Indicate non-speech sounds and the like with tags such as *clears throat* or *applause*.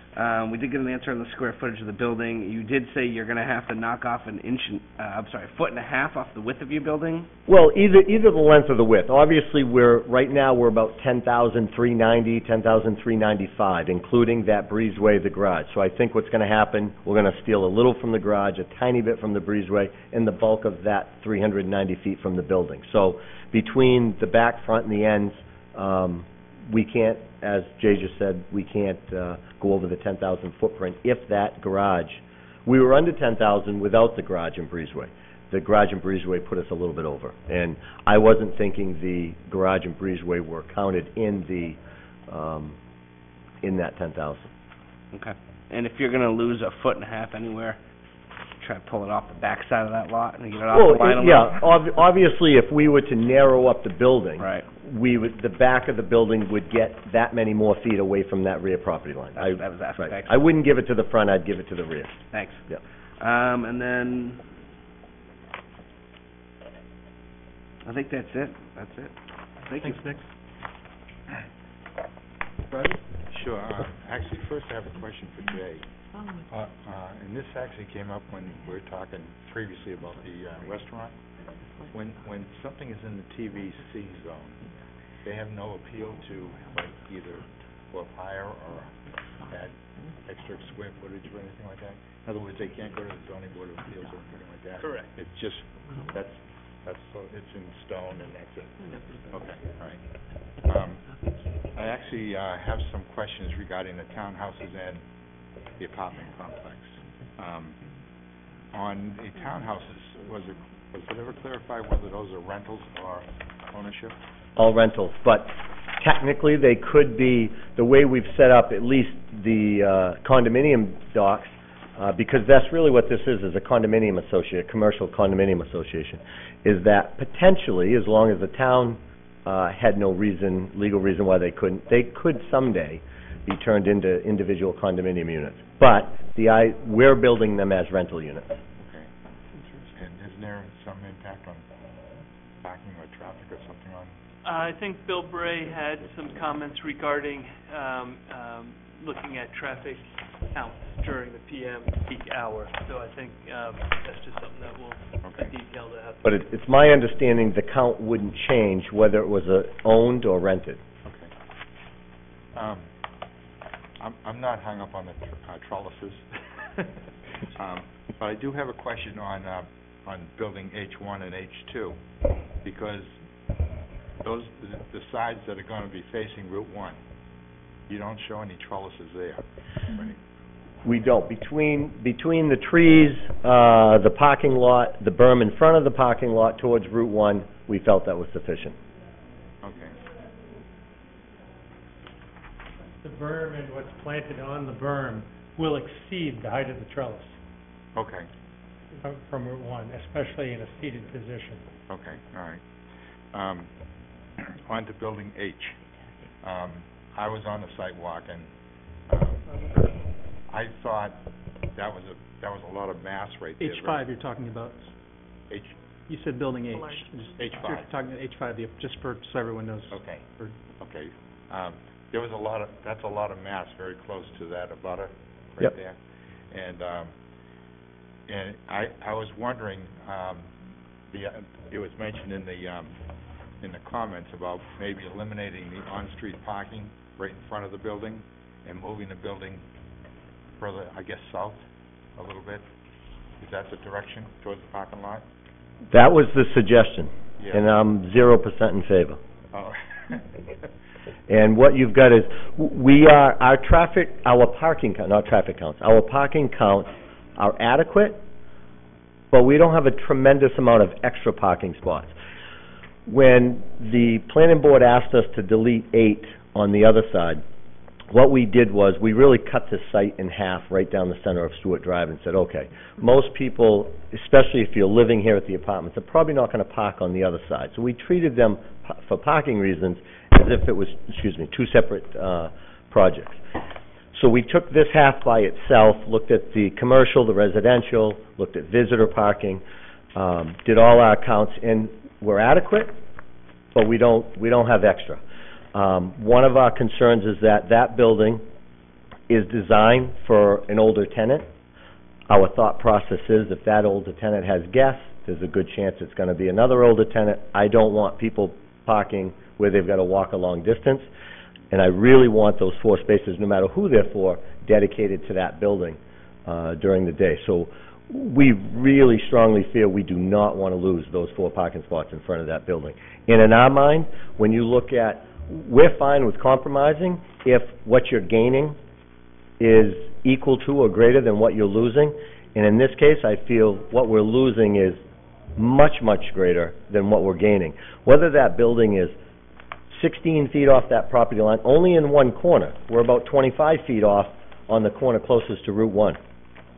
Um, we did get an answer on the square footage of the building. You did say you're gonna have to knock off an inch, uh, I'm sorry, a foot and a half off the width of your building? Well, either, either the length or the width. Obviously, we're, right now, we're about ten thousand three ninety, ten thousand three ninety-five, including that breezeway, the garage. So I think what's gonna happen, we're gonna steal a little from the garage, a tiny bit from the breezeway, and the bulk of that three hundred and ninety feet from the building. So between the back, front, and the ends, um, we can't, as Jay just said, we can't, uh, go over the ten thousand footprint if that garage, we were under ten thousand without the garage and breezeway the garage and breezeway put us a little bit over. And I wasn't thinking the garage and breezeway were counted in the, um, in that ten thousand. Okay. And if you're gonna lose a foot and a half anywhere, try to pull it off the backside of that lot and get it off Well, the line a it- little? yeah, ob- obviously, if we were to narrow up the building, Right. we would, the back of the building would get that many more feet away from that rear property line. I, That was asking, right. thanks. I wouldn't give it to the front, I'd give it to the rear. Thanks. Yep. Um, and then, I think that's it. That's it. Thank you. Thanks, Nick. *clears throat* Sure, uh, actually, first I have a question for Jay. Uh, uh, and this actually came up when we were talking previously about the uh, restaurant. When, when something is in the TVC zone, they have no appeal to, like, either go up higher or add extra square footage or anything like that? In other words, they can't go to the zoning board of appeals or anything like that? Correct. It's just, that's, that's, so it's in stone and that's it? Okay, all right. Um, I actually, uh, have some questions regarding the townhouses and the apartment complex. Um, on the townhouses, was it, was it ever clarified whether those are rentals or ownership? all rentals, but technically, they could be, the way we've set up at least the uh, condominium docs, uh, because that's really what this is, is a condominium associate, a commercial condominium association, is that potentially, as long as the town uh, had no reason, legal reason why they couldn't, they could someday be turned into individual condominium units. But the, I, we're building them as rental units. Okay. And isn't there some impact on parking or traffic or something on I think Bill Bray had some comments regarding, um, um, looking at traffic counts during the PM peak hour. So I think, um, that's just something that we'll, Okay. detail to have. But it, it's my understanding the count wouldn't change whether it was uh, owned or rented. Okay. Um, I'm, I'm not hung up on the tr- uh, trellises. *laughs* Um, but I do have a question on, uh, on building H one and H two, because those, the- the sides that are gonna be facing Route one, you don't show any trellises there, right? We don't. Between, between the trees, uh, the parking lot, the berm in front of the parking lot towards Route One, we felt that was sufficient. Okay. the berm and what's planted on the berm will exceed the height of the trellis Okay, from- from Route One, especially in a seated position. okay, all right. Um, *clears throat* on to building H. Um, I was on the site walk and, um, I thought that was a, that was a lot of mass right there. H five you're talking about. H, You said building H. Large. Just- H You're five. talking H five, just for, so everyone knows. okay, okay. Um, there was a lot of, that's a lot of mass very close to that abutter right Yep. there. And, um, and I, I was wondering, um, the, uh, it was mentioned in the, um, in the comments about maybe eliminating the on-street parking right in front of the building and moving the building further, I guess, south a little bit. Is that the direction towards the parking lot? That was the suggestion, Yeah. and I'm zero percent in favor. Oh. *laughs* And what you've got is, we are, our traffic, our parking count, not traffic counts, our parking counts are adequate, but we don't have a tremendous amount of extra parking spots. When the planning board asked us to delete eight on the other side, what we did was, we really cut the site in half right down the center of Stewart Drive and said, okay, most people, especially if you're living here at the apartments, are probably not gonna park on the other side. So we treated them, for parking reasons, as if it was, excuse me, two separate, uh, projects. So we took this half by itself, looked at the commercial, the residential, looked at visitor parking, um, did all our counts, and we're adequate, but we don't, we don't have extra. Um, one of our concerns is that that building is designed for an older tenant. Our thought process is if that older tenant has guests, there's a good chance it's gonna be another older tenant. I don't want people parking where they've gotta walk a long distance, and I really want those four spaces, no matter who they're for, dedicated to that building, uh, during the day. So we really strongly feel we do not wanna lose those four parking spots in front of that building. And in our mind, when you look at, we're fine with compromising if what you're gaining is equal to or greater than what you're losing. And in this case, I feel what we're losing is much, much greater than what we're gaining. Whether that building is sixteen feet off that property line, only in one corner, we're about twenty-five feet off on the corner closest to Route One.